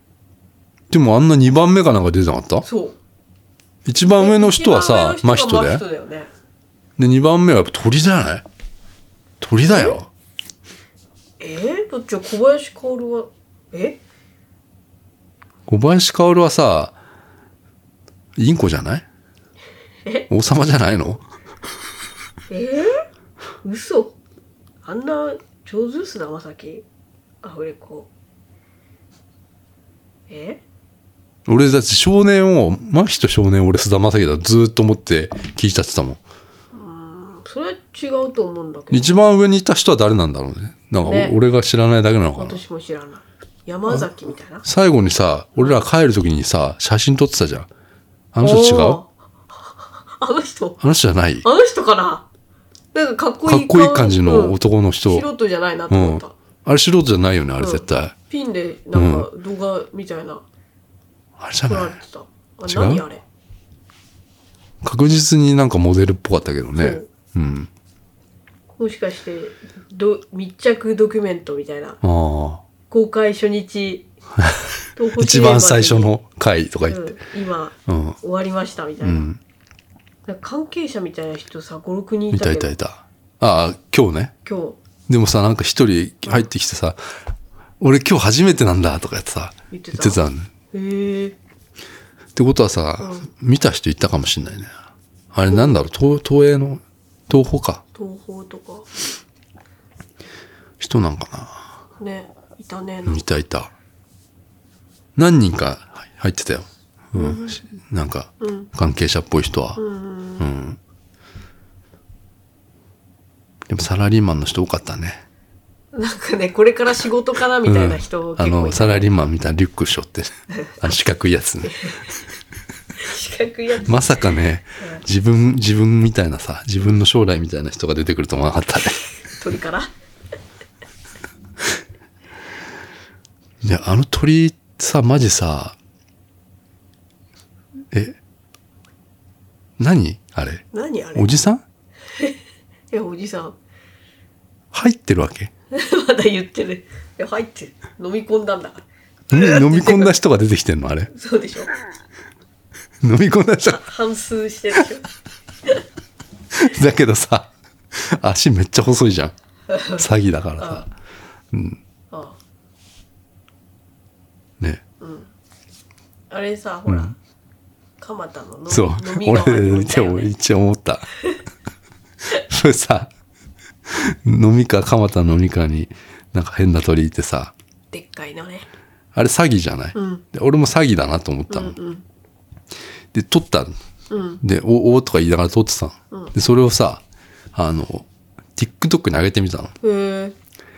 でもあんな2番目かなんか出てなかっうたそう一番上の人はさ、一番真人上の人がで。真人だよねで、2番目はやっぱ鳥じゃない鳥だよ。えー、どっちは小林薫はえ小林薫はさ、インコじゃないえ王様じゃないのえー、嘘あんな上手っすなまさきアフレコえ俺だって少年を、真人少年俺菅田将暉だずーっと思って聞いちゃってたもん。それは違うと思うんだけど一番上にいた人は誰なんだろうね。なんかお、ね俺が知らないだけなのかな。私も知らない山崎みたいな最後にさ、俺ら帰る時にさ、写真撮ってたじゃん。あの人違おうーあの人あの人じゃないあの人かななんかかっこいかいっこいい感じのうん男の人。素人じゃないなと思った、うんあれ素人じゃないよね、あれ絶対。ピンでなんか動画みたいなあれじゃ撮ならいれてた、違うあ何あれ確実になんかモデルっぽかったけどそねう。うん。もしかしてど密着ドキュメントみたいなあ公開初日東あ。宝一番最初の回とかテレ言っビて。で、うん今うん。終わりましたみたいうな,、ん。関係者みたいな人さ56人いいたたけいどたいた。ああ、今日ね。今日でもさ、なんか一人入ってきてさ、俺今日初めてなんだとかやってさ、言って言ったてたんだよへえってことはさ、見た人いたかもしれないね。あれなんだろう、東東映の、東宝か。東宝とか人なんかねいたねな。いたいた。何人か入ってたよ。うん。しなんか、関係者っぽい人は。うん。でもサラリーマンの人多かったね。なんかね、これから仕事かなみたいな人うんあ結構の、いた、サラリーマンみたいなリュックしょ って、あの四角いやつね。四角いやつ。まさかね、自分、自分みたいなさ、自分の将来みたいな人が出てくると思わなかったね。鳥からいや、あの鳥さ、マジさ、え、何あれ何あれおじさんいや、おじさん。入ってる わけまだ言ってる。いや、入ってる。飲み込んだんだから。に飲み込んだ人が出てきてんのあれそうでしょ飲み込んだ人半数してるで しょだけどさ足めっちゃ細いじゃん詐欺だからさあねああれさ、ほら。蒲田ののそう飲み俺川に置いたよ俺ね一応思ったそれさ飲みか蒲田の飲みかになんか変な鳥いてさでっかいのね。あれ詐欺じゃない、で俺も詐欺だなと思ったの、で取ったの、で「おお」とか言いながら取ってたの、でそれをさあの TikTok に上げてみたのへえ。